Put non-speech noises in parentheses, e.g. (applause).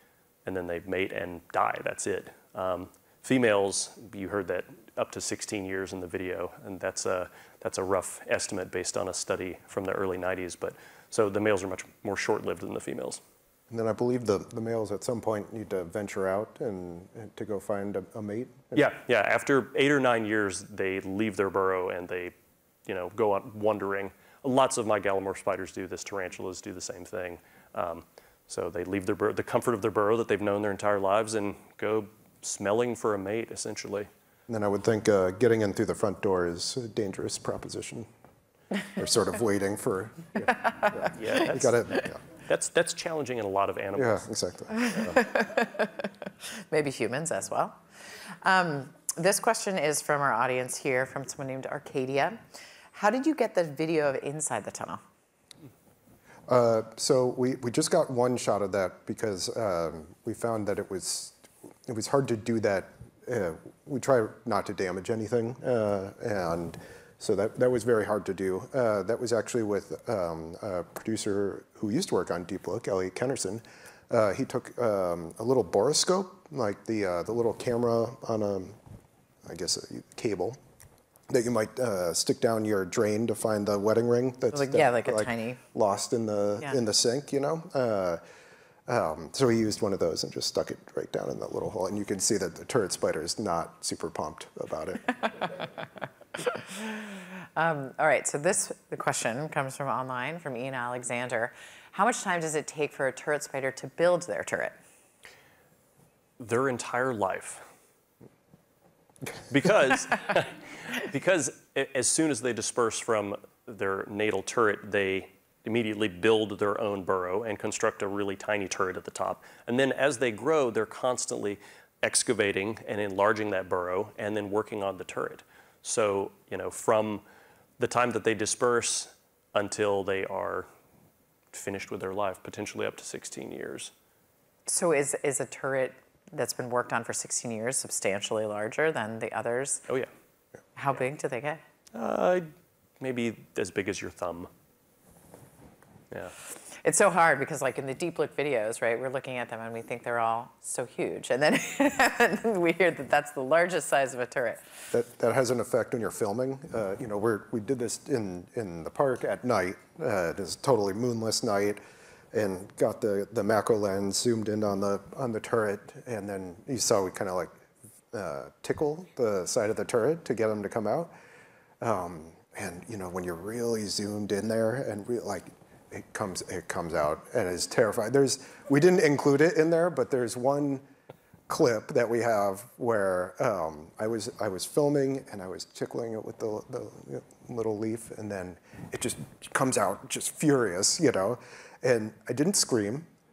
and then they mate and die. That's it. Um, females, you heard that up to 16 years in the video, and that's a, that's a rough estimate based on a study from the early 90s. But so the males are much more short-lived than the females. And then I believe the, the males at some point need to venture out and, and to go find a, a mate. Yeah, yeah. After eight or nine years, they leave their burrow and they, you know, go out wandering. Lots of mygalomorph spiders do this. Tarantulas do the same thing. Um, so they leave their bur- the comfort of their burrow that they've known their entire lives and go smelling for a mate, essentially. And then I would think uh, getting in through the front door is a dangerous proposition. They're sort of (laughs) waiting for. Yeah, yeah. Yeah, you gotta, yeah. That's that's challenging in a lot of animals. yeah, exactly. Maybe humans as well. Um, this question is from our audience here, from someone named Arcadia. How did you get the video of inside the tunnel? Uh, so we, we just got one shot of that because um, we found that it was it was hard to do that. Uh, we try not to damage anything, uh, and so that, that was very hard to do. Uh, that was actually with um, a producer who used to work on Deep Look, Elliot Kennerson. Uh, he took um, a little borescope, like the uh, the little camera on a, I guess a cable, that you might uh, stick down your drain to find the wedding ring. That's Like- yeah, like a tiny- lost in the Yeah. in the sink, you know. Uh, um, so he used one of those and just stuck it right down in that little hole, and you can see that the turret spider is not super pumped about it. (laughs) (laughs) Um, all right, so this the question comes from online from Ian Alexander. How much time does it take for a turret spider to build their turret? Their entire life. Because, (laughs) because as soon as they disperse from their natal turret, they immediately build their own burrow and construct a really tiny turret at the top. And then as they grow, they're constantly excavating and enlarging that burrow and then working on the turret. So, you know, from the time that they disperse until they are finished with their life, potentially up to 16 years. So is is a turret that's been worked on for 16 years substantially larger than the others? Oh, yeah. How big do they get? Uh, maybe as big as your thumb. Yeah. It's so hard because, like in the deep look videos, right, we're looking at them and we think they're all so huge, and then (laughs) we hear that that's the largest size of a turret. that, that has an effect on you're filming. Uh, you know, we're, we did this in, in the park at night. Uh, it is a totally moonless night, and got the, the macro lens zoomed in on the on the turret, and then you saw we kind of like uh, tickle the side of the turret to get them to come out. Um, and you know, when you're really zoomed in there and like it comes it comes out and is terrifying. There's we didn't include it in there, but there's one clip that we have where um, I was I was filming and I was tickling it with the, the little leaf, and then it just comes out just furious, you know. And I didn't scream.